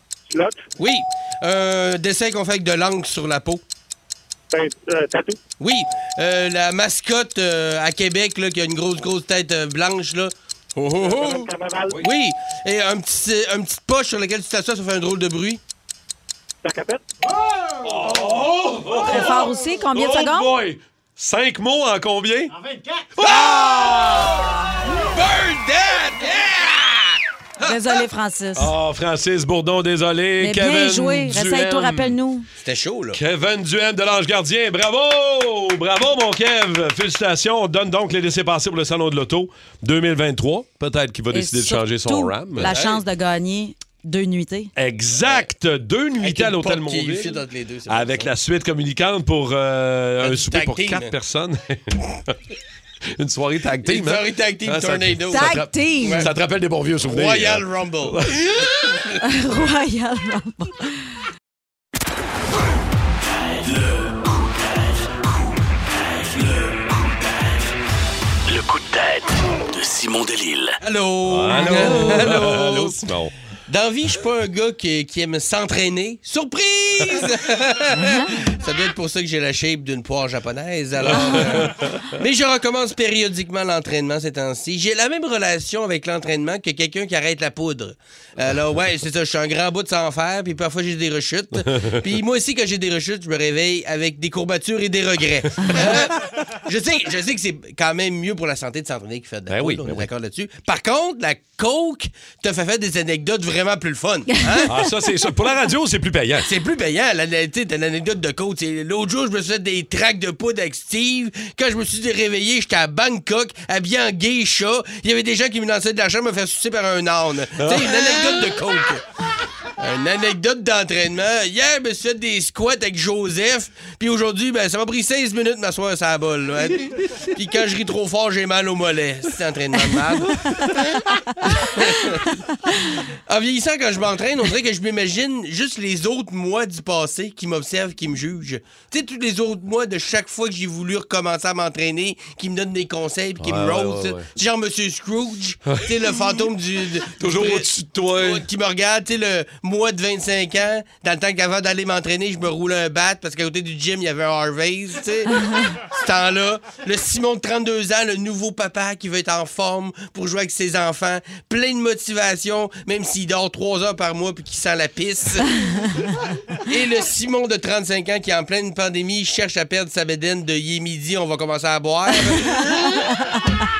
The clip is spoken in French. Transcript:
Slot. Oui. Un dessin qu'on fait avec de l'encre sur la peau. Euh, tatou. Oui. Euh, la mascotte euh, à Québec, là, qui a une grosse, grosse tête euh, blanche, là. Oh, oh, oh. Carnaval. Oui. Et un petit, euh, un petit poche sur lequel tu t'assois, ça fait un drôle de bruit. Tacapette. Très Oh. fort aussi. Combien de secondes? 5 mots en combien? Burn that! Désolé, Francis. Oh, Francis Bourdon, désolé. Mais Kevin bien joué. Réessaye-toi, Duhem. rappelle-nous. C'était chaud, là. Kevin Duhem de l'Ange Gardien, bravo! Bravo, mon Kev! Félicitations. On donne donc les laissés-passer pour le Salon de l'Auto 2023. Peut-être qu'il va Et décider de changer son surtout, RAM. La chance de gagner deux nuitées. Exact! Deux nuitées à une l'Hôtel porte qui fit Montville. entre les deux, c'est bon, Avec ça. la suite communicante pour euh, un du souper tag pour team. quatre personnes. Une soirée tag team. Une hein? soirée tag team, ça- tornado. ça te- Tag team. Ouais. Ça te rappelle des bons vieux souvenirs. Royal Rumble. Royal Rumble. Le coup de tête de Simon Delille. Allô? hein? Allô? Allô? Allô, Simon. Dans la vie, je suis pas un gars qui, qui aime s'entraîner. Surprise! Uh-huh. ça doit être pour ça que j'ai la shape d'une poire japonaise. Alors, euh, mais je recommence périodiquement l'entraînement ces temps-ci. J'ai la même relation avec l'entraînement que quelqu'un qui arrête la poudre. Alors ouais, c'est ça. Je suis un grand bout de sans faire, puis parfois j'ai des rechutes. Puis moi aussi, quand j'ai des rechutes, je me réveille avec des courbatures et des regrets. Euh, je sais, je sais que c'est quand même mieux pour la santé de s'entraîner que de faire de la Ben oui, poudre, ben on est oui. d'accord là-dessus. Par contre, la coke te fait faire des anecdotes vraiment plus le fun. hein? Ah, ça, c'est ça. Pour la radio, c'est plus payant. C'est plus payant, la- la- tu sais, t'as l'anecdote de coke. t'sais, L'autre jour, je me suis fait des tracts de poudre avec Steve. Quand je me suis réveillé, j'étais à Bangkok, habillé en geisha. Il y avait des gens qui me lançaient de l'argent me faire sucer par un âne. Tu sais, une anecdote de coke. Une anecdote d'entraînement. Hier, je me suis fait des squats avec Joseph. Puis aujourd'hui, ben, ça m'a pris 16 minutes de m'asseoir sur la balle. là. Puis quand je ris trop fort, j'ai mal au mollet. C'est un entraînement de merde. en vieillissant, quand je m'entraîne, on dirait que je m'imagine juste les autres mois du passé qui m'observent, qui me jugent. Tu sais, tous les autres mois de chaque fois que j'ai voulu recommencer à m'entraîner, qui me donnent des conseils, puis qui me Ouais, rose. ouais, tu sais. ouais, ouais. Genre Monsieur Scrooge, tu sais, le fantôme du... du- Toujours au-dessus de toi. qui me regarde, tu sais, le moi de 25 ans, dans le temps qu'avant d'aller m'entraîner, je me roulais un bat parce qu'à côté du gym, il y avait un Harvey's, tu sais. ce temps-là. Le Simon de 32 ans, le nouveau papa qui veut être en forme pour jouer avec ses enfants. Plein de motivation, même s'il dort 3 heures par mois puis qu'il sent la pisse. Et le Simon de 35 ans qui, en pleine pandémie, cherche à perdre sa bédaine de « Il est midi, on va commencer à boire ».